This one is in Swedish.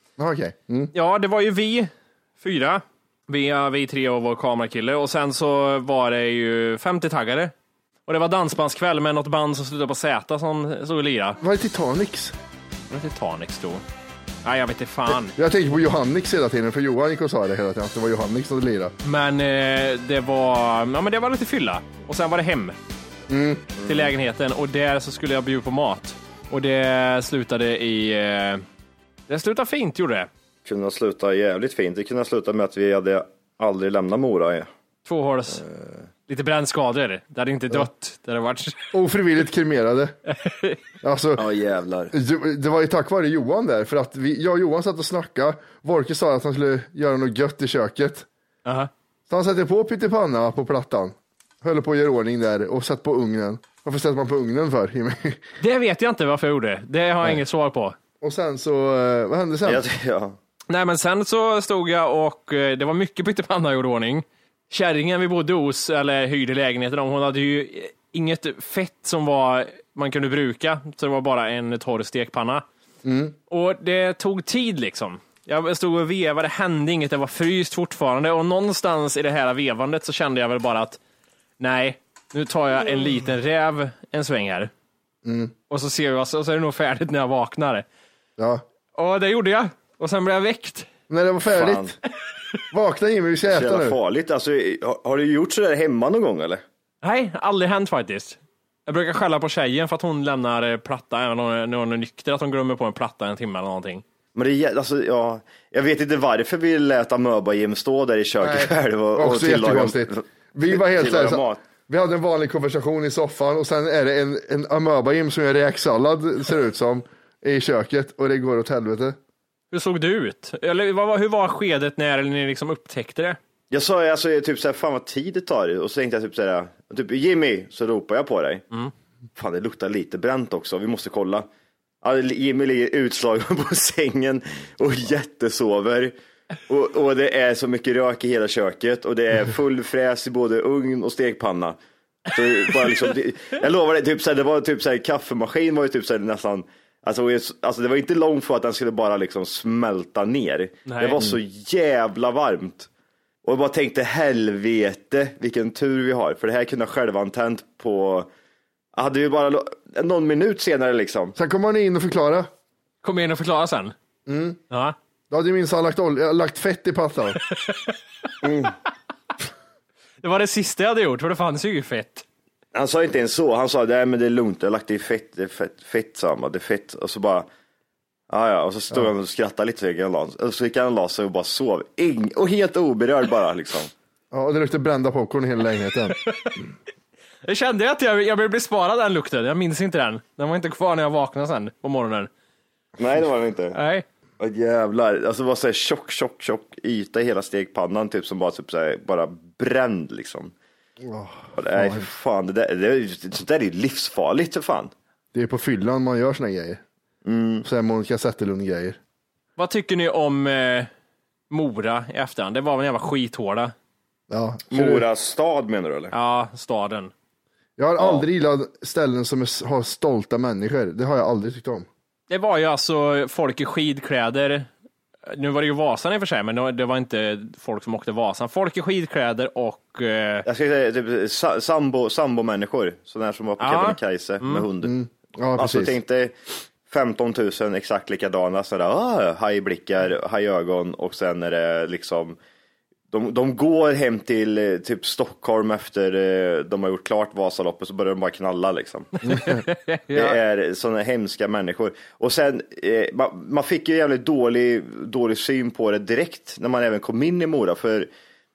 Ja, okej. Mm. Ja, det var ju vi fyra. Vi, ja, vi tre och vår kamerakille. Och sen så var det ju 50-taggare. Och det var dansbandskväll med något band som slutade på Z som stod och lirade. Var det Titanics? Var det Titanic stod? Nej, jag vet inte fan. Jag tänker på Johannix hela tiden, för Johan gick och sa det hela tiden, att det var Johannix som lirade. Men eh, det var ja, men det var lite fylla. Och sen var det hem. Till lägenheten och där så skulle jag bjuda på mat. Och det slutade i... Eh, det slutade fint gjorde det. Kunde ha slutat jävligt fint. Det kunde ha slutat med att vi hade aldrig lämnat Mora. ja. Två håls. Lite brännskador. Det hade inte dött. Det hade varit... Ofrivilligt kremerade. Alltså, Ja jävlar. Det det var ju tack vare Johan där, för att vi, jag och Johan satt och snackade. Volke sa att han skulle göra något gött i köket. Aha. Så han sätter på pyttipanna på plattan. Höll på att göra ordning där och satt på ugnen. Varför sätter man på ugnen för? Jimmy? Det vet jag inte varför jag gjorde. Det har jag inget svar på. och sen så, eh, vad hände sen? Jag, ja. Nej, men sen så stod jag och eh, det var mycket pyttipanna jag gjorde i ordning. Kärringen vi bodde hos, eller hyrde lägenheten om, hon hade ju eh, inget fett som var, man kunde bruka, så det var bara en torr stekpanna. Och det tog tid liksom. Jag stod och vevade, det hände inget, det var fryst fortfarande och någonstans i det här vevandet så kände jag väl bara att nej, nu tar jag en liten räv en sväng här. Och så ser jag, så så är det nog färdigt när jag vaknar. Ja. Och det gjorde jag. Och sen blev jag väckt. När det var Fan, färdigt. Vakna Jimmy, vi ska så äta jävla nu. farligt. Alltså, har- har du gjort sådär hemma någon gång eller? Nej, aldrig hänt faktiskt. Jag brukar skälla på tjejen för att hon lämnar eh, platta även om hon- när hon är nykter, att hon glömmer på en platta en timme eller någonting. Men det, är jä- alltså, ja, jag vet inte varför vi lät Amöba-Jim stå där i köket Nej, själv och, och Också tillaga, jättekonstigt. Vi var helt tillaga såhär, mat. vi hade en vanlig konversation i soffan och sen är det en, en amöba som gör räksallad, ser det ut som, i köket och det går åt helvete. Hur såg det ut? Eller vad, var- hur var skedet när ni liksom upptäckte det? Jag sa ju, alltså, typ såhär, fan vad tid det tar. Och så tänkte jag typ såhär, typ, Jimmy, så ropar jag på dig. Mm. Fan det luktar lite bränt också, vi måste kolla. Ja, Jimmy ligger utslagen på sängen och jättesover. Och, och det är så mycket rök i hela köket och det är full fräs i både ugn och stekpanna. Så det bara liksom, det, jag lovar dig, typ såhär, det var typ såhär, kaffemaskin var ju typ såhär, nästan, alltså, alltså det var inte långt för att den skulle bara liksom smälta ner. Nej. Det var så jävla varmt. Och jag bara tänkte helvete vilken tur vi har, för det här kunde jag själv ha tänt på, hade vi bara lo- någon minut senare liksom. Sen kommer han in och förklarar. Kom in och förklara sen. Mm. Ja. Då hade ju minsann lagt, olja- lagt fett i pattan. Det var det sista jag hade gjort, för det fanns ju inget fett. Han sa inte ens så, han sa nej men det är lugnt, jag har lagt i fett, det är fett, fett samma, det är fett. Och så bara, ja ja, och så stod han och skrattade lite så gick han och la- och så gick han och la sig och bara sov. Ing, och helt oberörd bara liksom. Ja, och det luktade brända popcorn i hela lägenheten. Jag kände ju att jag, jag blev besparad den lukten, jag minns inte den. Den var inte kvar när jag vaknade sen på morgonen. Nej det var han inte. Nej. Åh jävlar, alltså det var så här tjock, tjock, tjock yta i hela stegpannan typ som bara, typ, så här, bara bränd liksom. Och det- Nej för fan, det där, det, är- sånt där är ju livsfarligt för fan. Det är på fyllan man gör såna grejer. Mm. Så här Monica Zetterlund-grejer. Vad tycker ni om eh, Mora i efterhand? Det var väl en jävla skithåla. Ja. Mora stad menar du eller? Ja, staden. Jag har aldrig gillat ställen som är, s- har stolta människor. Det har jag aldrig tyckt om. Det var ju alltså folk i skidkläder. Nu var det ju Vasan i och för sig, men det var- det var inte folk som åkte Vasan. Folk i skidkläder och... Eh, Jag ska säga typ sa- sambo, sambo-människor, sådana här som var på Ja. Kebnekaise med hund. Ja, alltså precis. tänk dig 15 000 exakt likadana, sådär ah, hajblickar, hajögon och sen är det liksom de, de går hem till eh, typ Stockholm efter eh, de har gjort klart Vasaloppet så börjar de bara knalla liksom. Det är sådana hemska människor. Och sen, eh, man, man fick ju jävligt dålig, dålig syn på det direkt när man även kom in i Mora. För